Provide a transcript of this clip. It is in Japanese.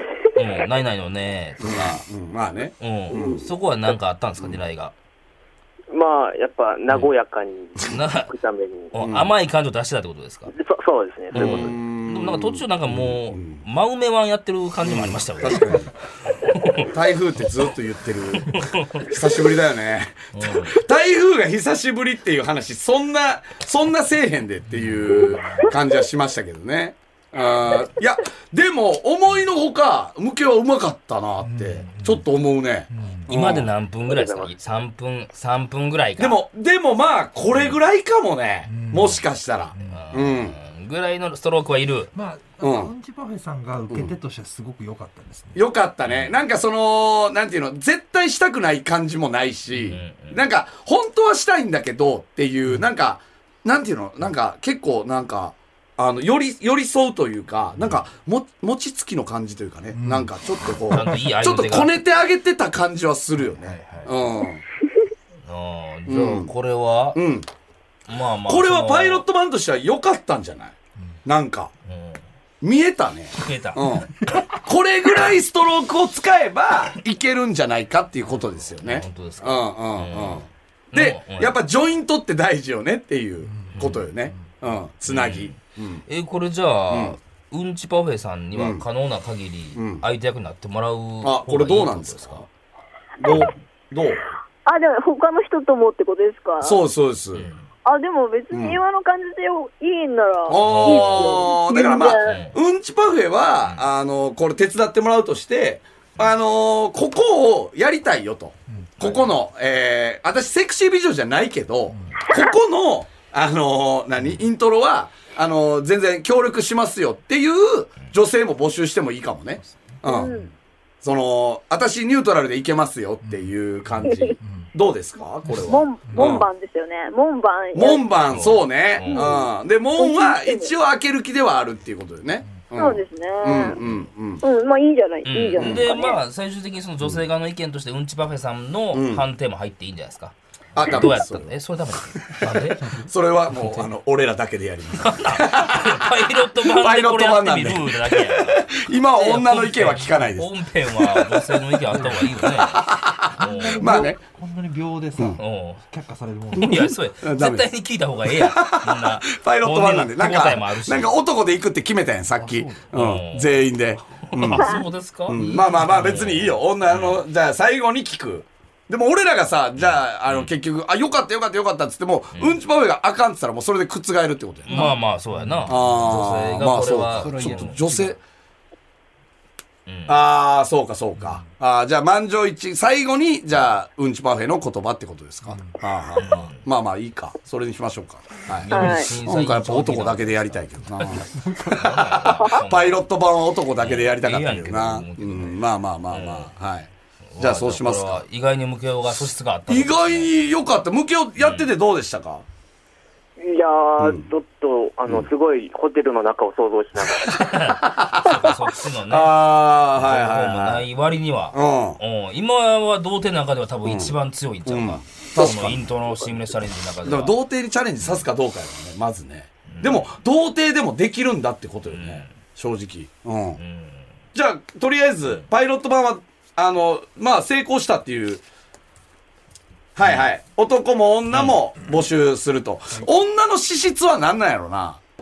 うん、ないないのね。まあ、うんまあね。うん。そこはなんかあったんですか、狙いが。まあ、やっぱ、和やかにな行くために。お甘い感情出してたってことですかそそうですね、そういうことです。んでもなんか途中なんかもう、真埋め湾やってる感じもありましたよね。確かに。台風ってずっと言ってる久しぶりだよね台風が久しぶりっていう話そんなそんなせえへんでっていう感じはしましたけどねあーいやでも思いのほか向けはうまかったなってちょっと思うね、今で何分ぐらいですか ?3 分、3分ぐらいか。でもでもまあこれぐらいかもね、もしかしたらう、うんんぐらいのストロークはいる。まあ、うんラウンジパフェさんが受け手としてはすごく良かったですね。よかったね。なんかその、なんていうの、絶対したくない感じもないし、なんか、本当はしたいんだけどっていう、なんか、なんていうの、なんか、結構なんか、あの、より、寄り添うというか、なんか、も、餅つきの感じというかね、なんか、ちょっとこう、ちゃんといい相手がちょっとこねてあげてた感じはするよね。あーじゃあこれは、うん。うん。まあまあ。これはパイロット。ト版としては良かったんじゃないなんか、うん見えたね。増えた。うん。これぐらいストロークを使えばいけるんじゃないかっていうことですよね。本当ですうか。んうんうん。んでうん、やっぱジョイントって大事よねっていうことよね。うん。つなぎ。うん。え、これじゃあ、うんちパフェさんには可能な限りうん相手役になってもらうあ、これどうなんですかどうどうあ、でも他の人ともってことですかそうそうです。あ、でも別に今の感じでいいんなら、ああ、だからまあ、全うんちパフェは、あの、これ手伝ってもらうとして、あのーここをやりたいよと。ここの、えー、私セクシー美女じゃないけど、ここの、あのー何イントロは、あのー全然協力しますよっていう女性も募集してもいいかもね。うん。その、私ニュートラルでいけますよっていう感じ。どうですかこれは。門門番ですよね。門番。門番、そうね。うんうん。で、門は一応開ける気ではあるっていうことよね。んそうですね。うんうんうん。うん、まあいいじゃない、うんいいじゃないですでか、ね。まあ最終的にその女性側の意見としてうんちパフェさんうのん判定も入っていいんじゃないですか、あ、ダどうメでやっすた。のえそれダメだなんで それはもう、あ の、俺らだけでやります。パイロット版でこれやってみるだけや今は女の意見は聞かないです。本編は女性の意見あった方がいいよねまあね。こんなに秒でさ、おう却下されるもおんういやそうやダ絶メで対に聞いた方がええやんみん なパイロット版なんで、なんか手応えもある、しなんか男で行くって決めたやん、さっき。うん。全員で。 うん。あそうですか、うんまあまあまあ、別にいいよ。女の、じゃあ最後に聞く。でも俺らがさ、じゃあ、あの、結局、あ、よかったよかったよかったっつっても、うんちパフェがあかんっつったらもうそれで覆るってことやん。まあまあそうやなあ女性あ、まがこあれそうはか。ちょっと女性。ああ、そうかそうか。ああ、じゃあ満場一致、最後に、じゃあ、うんちパフェの言葉ってことですか。ああああまあまあいいか。それにしましょうか。はい。はい今回やっぱ男だけでやりたいけどな。パイイロット版は男だけでやりたかったけどな。ううんいいやんけどん、まあまあまあまあ。はい。じゃあそうしますか。意外に向けようが素質があったの意外に良かった。向けをやっててどうでしたかいやー、ちょっと、あの、すごいホテルの中を想像しながら、そうかそっちのねああ、はいもはいは。ないい割には、うん。うん今は童貞の中では多分一番強いんちゃうか、うんうんそ確かのにイントロのシームレスチャレンジの中でだかはら童貞にチャレンジさすかどうかよねまずね、でも童貞でもできるんだってことよね、正直、うんじゃあとりあえずパイロット版はあのまあ成功したっていうはいはい男も女も募集すると、女の資質は何なんやろな